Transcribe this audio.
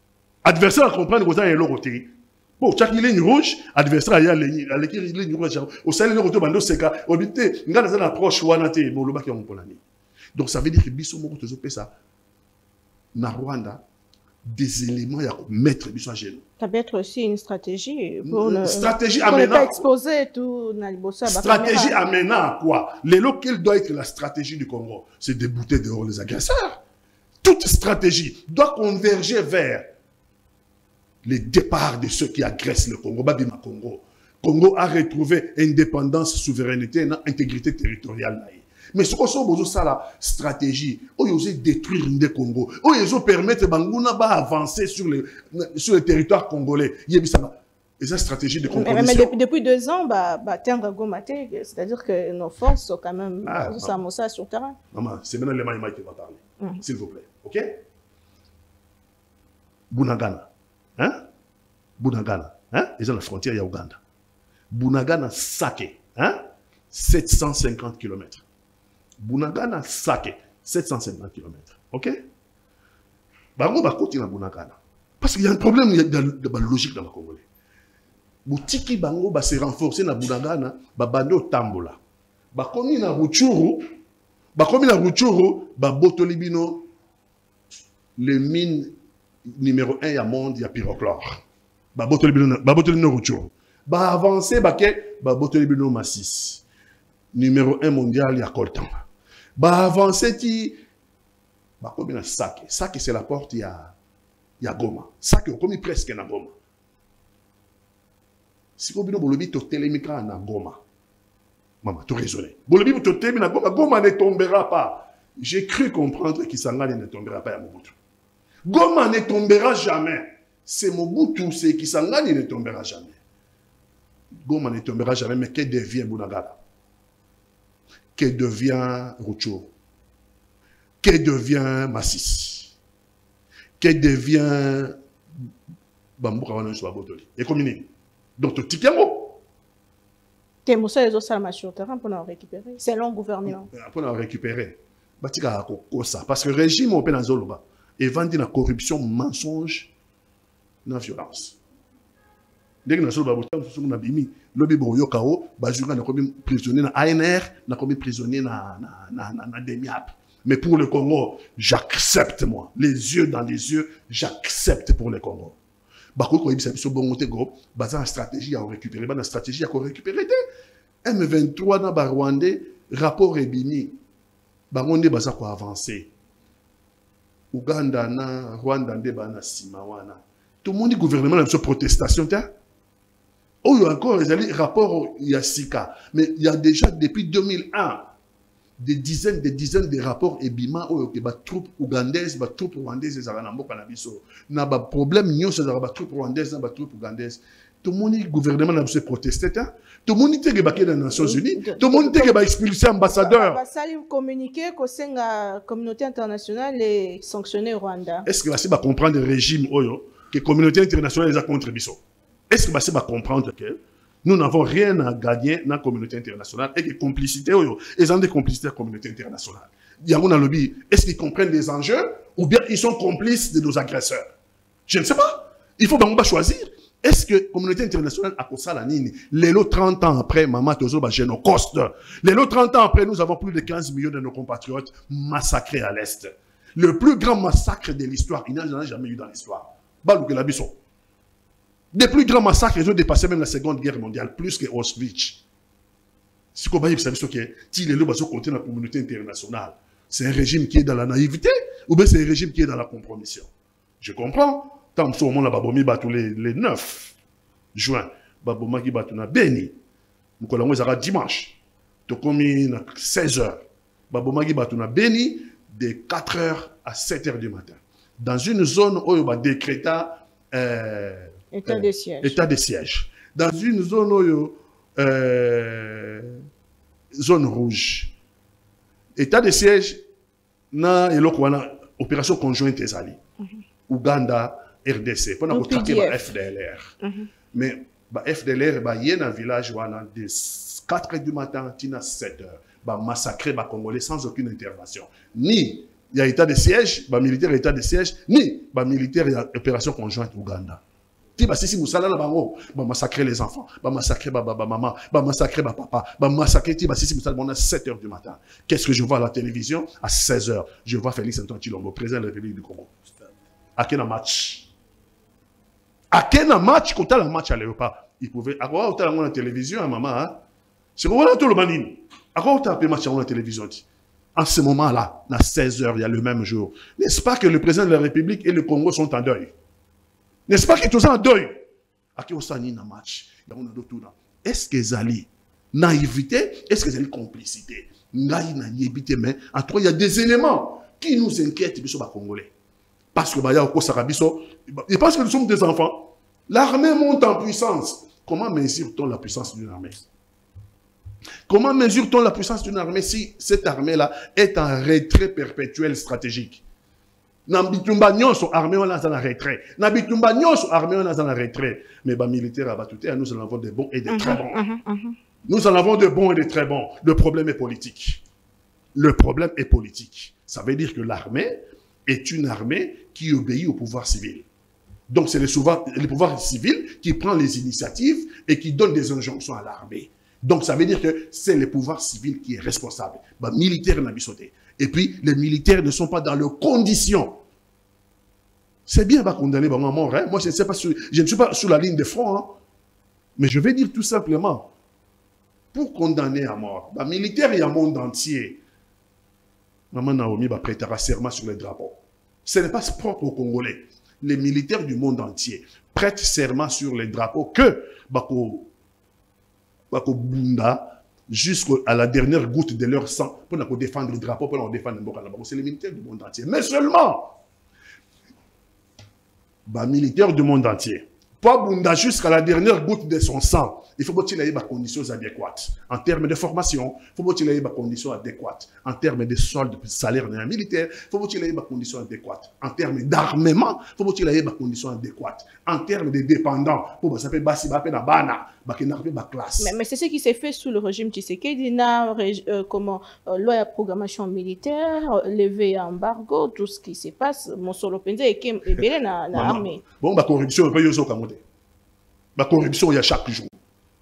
adversaire acomprendre koza na eloko te mpo otyaki ligne rouge adversaire aye alengi- aleki ligne rouge eloko te obandi oseka olobi te ngai naza na approche wana te me olobaki yango mpona nini donc ça veut dire que biso moko tozopesa na rwanda des éléments ya komettre biso à genoux ça peut être aussi une stratégie pour ne, stratégie pour ne pas exposer tout stratégie amenant à quoi? Lelo, quelle doit être la stratégie du Congo C'est de bouter dehors les agresseurs. Toute stratégie doit converger vers le départ de ceux qui agressent le Congo. Babima Congo. Congo a retrouvé indépendance, souveraineté et intégrité territoriale. Na. Mais ce qu'on besoin ça la stratégie, ils osent détruire le Congo, oh ils ont permettre Banguna ba avancer sur le sur le territoire congolais. Yebisama. Et ça stratégie de Mais, depuis, depuis deux ans, bah, bah, Goma te, c'est-à-dire que nos forces sont quand même Ah, ah, ça sur le terrain. Maman, c'est maintenant les Maïmaï qui va parler. Mhm. S'il vous plaît. OK? Bunagana. Hein? Bunagana. Hein? Ils ont la frontière, il y a Ouganda. Bunagana Sake. Hein? 750 km. Bunagana Sake. 750 km. OK? Bango à Bunagana. Parce qu'il y a un problème de, de logique dans le Congolais. Boutiki bango va se renforcer na Bunagana, ba bando tambola. Bakomi na Ruchuru, bakomi na ruchuru babotoli bino le mine numéro 1 ya monde ya pyrochlore babotoli bino ruchuru baavance bake babotoli bino masis numéro 1 mondial ya coltan baavance ti bakomi na sake. Sake c'est la porte ya ya goma. Sake okomi presque na goma. Sikoyo bino bolobi totelemi na goma. Maman, tout raisonné. Bolobi totelemi na goma. Goma ne tombera pas. J'ai cru comprendre kisangani ne tombera pas ya mobutu. Goma ne tombera jamais. C'est mobutu c'est kisangani ne tombera jamais. Goma ne tombera jamais mais que devient bunagana que devient ruchuru que devient masisi que devient bamboka wana nyonso babotoli ekomi nini donc totiki yango Que Moussa les osala sur le terrain pour nous récupérer. Selon le gouvernement. mpona récupérer. Batikaka kokosa parce que régime oyo mpe nazoloba evandi na corruption mensonge na violence ndenge nazoloba bota mosusu na bimi lobi boyoka o bazwinga nakomi prisonnier na anr nakomi prisonnier na, na, na, na, na demiap mais pour le congo j'accepte moi. Les yeux dans les yeux j'accepte pour le congo. Bakoki koyebisa biso bongo te go. Baza na stratégie ya korécupérer bana stratégie ya korécupérer te m23 na barwandais rapport ebimi bango nde baza koavance uganda na rwanda nde baa na nsima wana tomoni gouvernement na biso protestation te oyo encore ezali rapport ya sika mais il y a déjà depuis 2001 des dizaines des dizaines de rapports ebima oyo ke batroupe ougandaise batroupe rwandaise ezalaka na mboka na biso. Na baproblème nyonso ezalaka batroupe rwandaise na batroupe ougandaise. Tomoni gouvernement na biso eproteste te tomoni teke bakei na nations unies. tomoni teke baexpulse ambassadeur. Basali communiqué kosenga communauté internationale et sanctionner rwanda. Est ce que basi bacomprendre régime oyo que communauté internationale eza contre biso? Est ce que basi bacomprendre que nous n'avons rien à gagner dans la communauté internationale et que complicité oyo eza nde complicité ya communauté internationale. Yango nalobi est ce qu'ils comprennent les enjeux ou bien ils sont complices de nos agresseurs? Je ne sais pas. Il faut bango bachoisir est-ce que communauté internationale akosala nini lelo 30 ans après mama tozoba génocoste lelo 30 ans après nous avons plus de 15 millions de nos compatriotes massacrés à l'est. Le plus grand massacre de l'histoire il n'y en a jamais eu dans l'histoire. Balukela biso des plus grands massacres ils ont dépassé même la seconde guerre mondiale plus que Auschwitz. Sikoyo bayebisa biso ke ti lelo bazokonte na communauté internationale c'est un régime qui est dans la naïveté ou bien c'est un régime qui est dans la compromission? Je comprends. Ntango mosusu omona babomi bato le, le 9 juin babomaki bato na beni. Mokolo yango ezalaka dimanche. Tokomi na 16 heures babomaki bato na beni de 4 heures à 7 heures du matin. Dans une zone oyo badécréta euh, état de siège. État de siège. Dans une zone oyo euh, zone rouge. État de siège na eloko wana opération conjointe ezali. Uganda rdc mpona PDF. ba fdlr mais ba fdlr baye na village wana de 4 heures du matin ntina 7 heures. Bamassacre bacongolais sans aucune intervention. Ni ya état de siège bamilitaire ya état de siège ni bamilitaire ya opération conjointe uganda ti basisi mosala na bango bamassacre les enfants bamassacre bamama bamassacre bapapa bamassacre ti basisi mosala bango na 7 heures du matin. Qu'est-ce que je vois à la télévision? À 16 heures. Je vois félix antoine chilombo président de la république du congo. Ake na match? Ake na match? Kotala match ya léopard il pouvait akoka kotala yango na télévision ya mama hein? siko wana toloba nini akoka kotala mpe match yango na télévision ti en ce moment-là, à 16 heures, il y a le même jour, n'est-ce pas que le président de la République et le Congo sont en deuil? N'est-ce pas qu'ils sont en deuil? Aki osani na match. yango na dotuna. Est-ce que zali naïveté Est-ce que zali complicité? Ngai na yebite mais en tout cas, il y a des éléments qui nous inquiètent biso ba congolais. Parce que parce que nous sommes des enfants. L'armée monte en puissance. Comment mesure-t-on la puissance d'une armée? Comment mesure-t-on la puissance d'une armée si cette armée-là est en retrait perpétuel stratégique? Na bitumba nyonso armée wana aza na retrait. Na bitumba nyonso armée wana aza na retrait. Mais bamilitaire ya bato te nous en avons de bons et de très bons. nous en avons de bons et de très bons. Le problème est politique. Le problème est politique. Ça veut dire que l'armée est une armée qui obéit au pouvoir civil. Donc c'est le, le pouvoir civil qui prend les initiatives et qui donne des injonctions à l'armée. Donc ça veut dire que c'est le pouvoir civil qui est responsable. Bah, militaire n'a sauté. Et puis les militaires ne sont pas dans leurs conditions. C'est bien bah, condamner bah, à mort. hein. Moi je ne suis pas sur la ligne de front. hein. Mais je vais dire tout simplement, pour condamner à mort, bah, militaire il y a monde entier. Maman Naomi va prêter serment sur les drapeaux. Ce n'est pas propre aux Congolais. Les militaires du monde entier prêtent serment sur les drapeaux que bako bakobunda jusqu'à la dernière goutte de leur sang pour nous défendre le drapeau, pour nous défendre le. C'est les militaires du monde entier. Mais seulement, bah, militaires du monde entier, pas bunda jusqu'à la dernière goutte de son sang. Il faut qu'il ait des conditions adéquates. En termes de formation, il faut qu'il ait des conditions adéquates. En termes de solde, de salaire d'un militaire, il faut qu'il ait des conditions adéquates. En termes d'armement, il faut qu'il ait des conditions adéquates. En termes de dépendants, pour ça peut basi bana, ba ke na pe ba classe. Mais, mais c'est ce qui s'est fait sous le régime Tshisekedi, na, euh, comment, euh, loi de programmation militaire, euh, levé embargo, tout ce qui se passe, mon solo penze et qui est belé na, na armée. Bon, la corruption, il y a La corruption, il y a chaque jour.